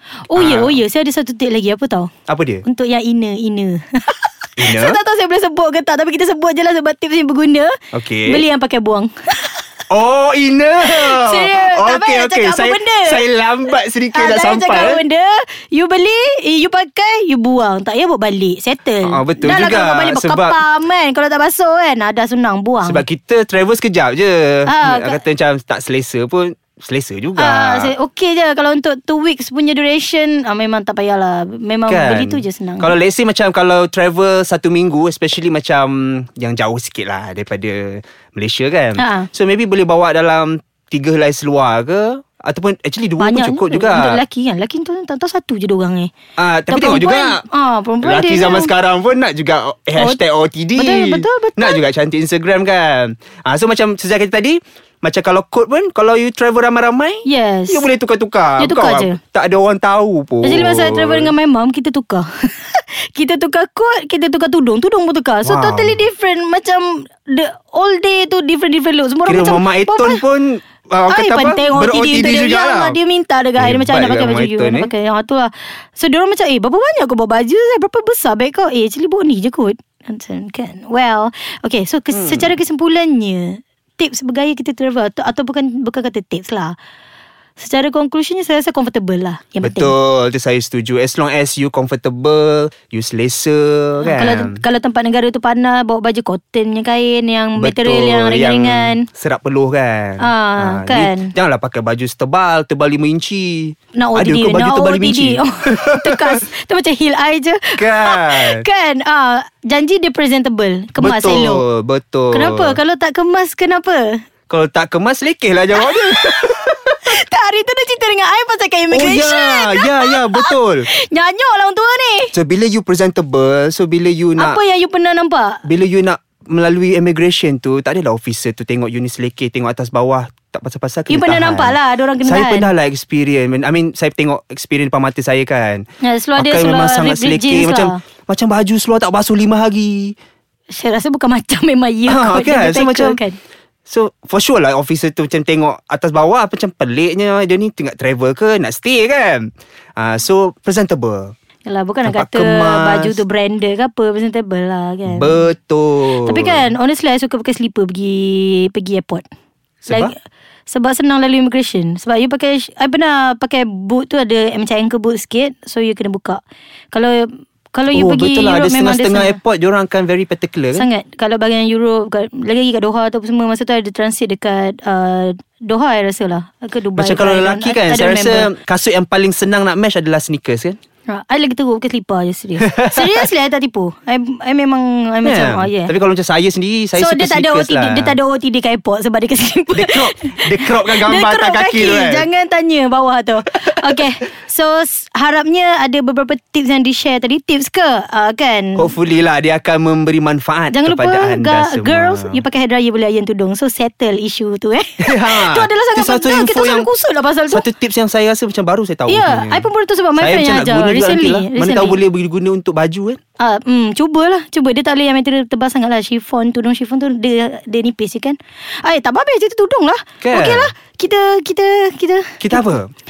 Oh Ah. ya, oh ya, saya ada satu tip lagi apa tau? Apa dia? Untuk yang inner Inner Inner? Saya tak tahu saya boleh sebut ke tak Tapi kita sebut je lah Sebab tips ni berguna Okey. Beli yang pakai buang Oh inner Serius, tak Okay payah okay cakap apa saya, benda. saya lambat Ah, sedikit nak tak payah sampai cakap eh. benda You beli eh, You pakai You buang Tak payah buat balik Settle Ah, betul Dah lah juga. kalau kau balik Sebab- Berkepam kan Kalau tak basuh kan ah, Dah senang buang Sebab kita travel sekejap je Ah, Nak Kata macam tak selesa pun Selesa juga Ah, saya okay je kalau untuk 2 weeks punya duration ah, memang tak payahlah memang beli tu je senang. Kan? Kalau let's say macam Kalau travel satu minggu Especially macam Yang jauh sikit lah Daripada Malaysia kan Ha. So maybe boleh bawa dalam Tiga helai seluar ke Ataupun actually dua banyak pun cukup tu juga untuk lelaki kan. Lelaki tu tak tahu satu je dia orang eh. Ah, Tapi Kalau tengok juga perempuan- ah, perempuan Lelaki dia zaman memang- sekarang pun Nak juga eh, Hashtag OTD betul, betul, betul. Nak juga cantik Instagram kan ah, So macam Sejak kata tadi Macam kalau code pun Kalau you travel ramai-ramai Yes. You Ya, boleh tukar-tukar You tukar Bukan je. orang- Tak ada orang tahu pun Actually masa saya travel dengan my mom Kita tukar Kita tukar kot Kita tukar tudung Tudung pun tukar So Wow. totally different Macam The all day tu Different-different look Semua orang Kira macam Mama Eton perempuan- pun uh, Ay, penting OTD untuk dia. Ya Allah, dia minta dekat Eh, saya. Dia macam nak pakai baju you. Nak pakai yang tu lah. So, dia orang macam, eh, berapa banyak kau bawa baju? Zai? Berapa besar beg kau? Eh, actually bawa ni je kot. Macam kan. Well, okay. So, kes, Hmm. secara kesimpulannya, tips bergaya kita travel atau, atau bukan bukan kata tips lah. Secara conclusionnya, saya rasa comfortable lah. Yang penting. Betul Itu saya setuju As long as you comfortable You selesa kan Ah, Kalau kalau tempat negara tu panas Bawa baju cotton punya kain Yang material yang ringan-ringan yang Serap peluh kan Ah, ni kan. Janganlah pakai baju setebal Tebal 5 inci Nak ODD Ada ke baju Nak tebal 5 ODD inci oh, Itu kas Itu macam heel eye je Kan. Kan ah, Janji dia presentable Kemas Betul elok Betul Kenapa Kalau tak kemas Kenapa Kalau tak kemas lekeh lah jawab dia Tak hari tu dia cerita dengan I Pasal kat Oh ya immigration Ya ya betul Nyanyok lah orang tua ni So bila you presentable So bila you nak Apa yang you pernah nampak Bila you nak melalui immigration tu tak adalah officer tu tengok you ni selekeh tengok atas bawah tak pasal-pasal kena You pernah tahan. nampak lah, ada orang kena Saya tahan. pernah lah experience I mean saya tengok experience depan mata saya kan Ya, seluar dia Pakai seluar memang sangat ripped selekeh jeans Macam lah. macam baju seluar tak basuh lima hari Saya rasa bukan macam Memang ya Ah, kot dia So tackle macam kan. So for sure lah Officer tu macam tengok Atas bawah Macam peliknya Dia ni tengok travel ke Nak stay kan Ah, So presentable Yalah bukan nak Nampak kata kemas. Baju tu branded ke apa Presentable lah kan Betul Tapi kan honestly I suka pakai slipper pergi pergi airport. Sebab? sebab senang lalu immigration. Sebab you pakai I pernah pakai boot tu ada macam ankle boot sikit so you kena buka. Kalau kalau you Oh pergi betul lah Ada Europe memang setengah-setengah ada airport Diorang akan very particular kan Sangat Kalau bahagian Europe kat, Lagi-lagi kat Doha tu apa semua Masa tu ada transit dekat uh, Doha I rasa lah Ke Dubai Macam ke, kalau I don't- lelaki I- I kan don't Saya remember. rasa Kasut yang paling senang nak match Adalah sneakers kan Ah, I lagi teruk pakai slipper je serius Seriously I tak tipu I, I memang I Yeah. macam oh, yeah. Kan? Tapi kalau macam saya sendiri Saya so suka dia tak ada sneakers OTD lah. Dia tak ada OTD kat airport Sebab dia kasi slipper Dia crop Dia cropkan gambar Dia atas crop kaki, tu kan Jangan tanya bawah tu Okay So s- harapnya ada beberapa tips yang di-share tadi Tips ke? Uh, kan Hopefully lah Dia akan memberi manfaat Jangan lupa Kepada anda ga- semua Girls You pakai head dryer boleh ayam tudung So settle issue tu eh Ha. Tu adalah sangat Itu satu penting Kita info selalu kusut lah pasal tu Satu tips yang saya rasa Macam baru saya tahu Ya, sebenarnya. I pun baru tahu sebab my Saya friend macam yang nak ajar. guna juga nanti Recently, lah. Mana tahu recently. boleh beri guna Untuk baju kan Ah, hmm, cubalah Cuba dia tak boleh yang material tebal sangat lah Chiffon, tudung chiffon tu Dia dia nipis je kan Ay, tak apa-apa je tu tudung lah Kan? Okey lah Kita Kita Kita Kita apa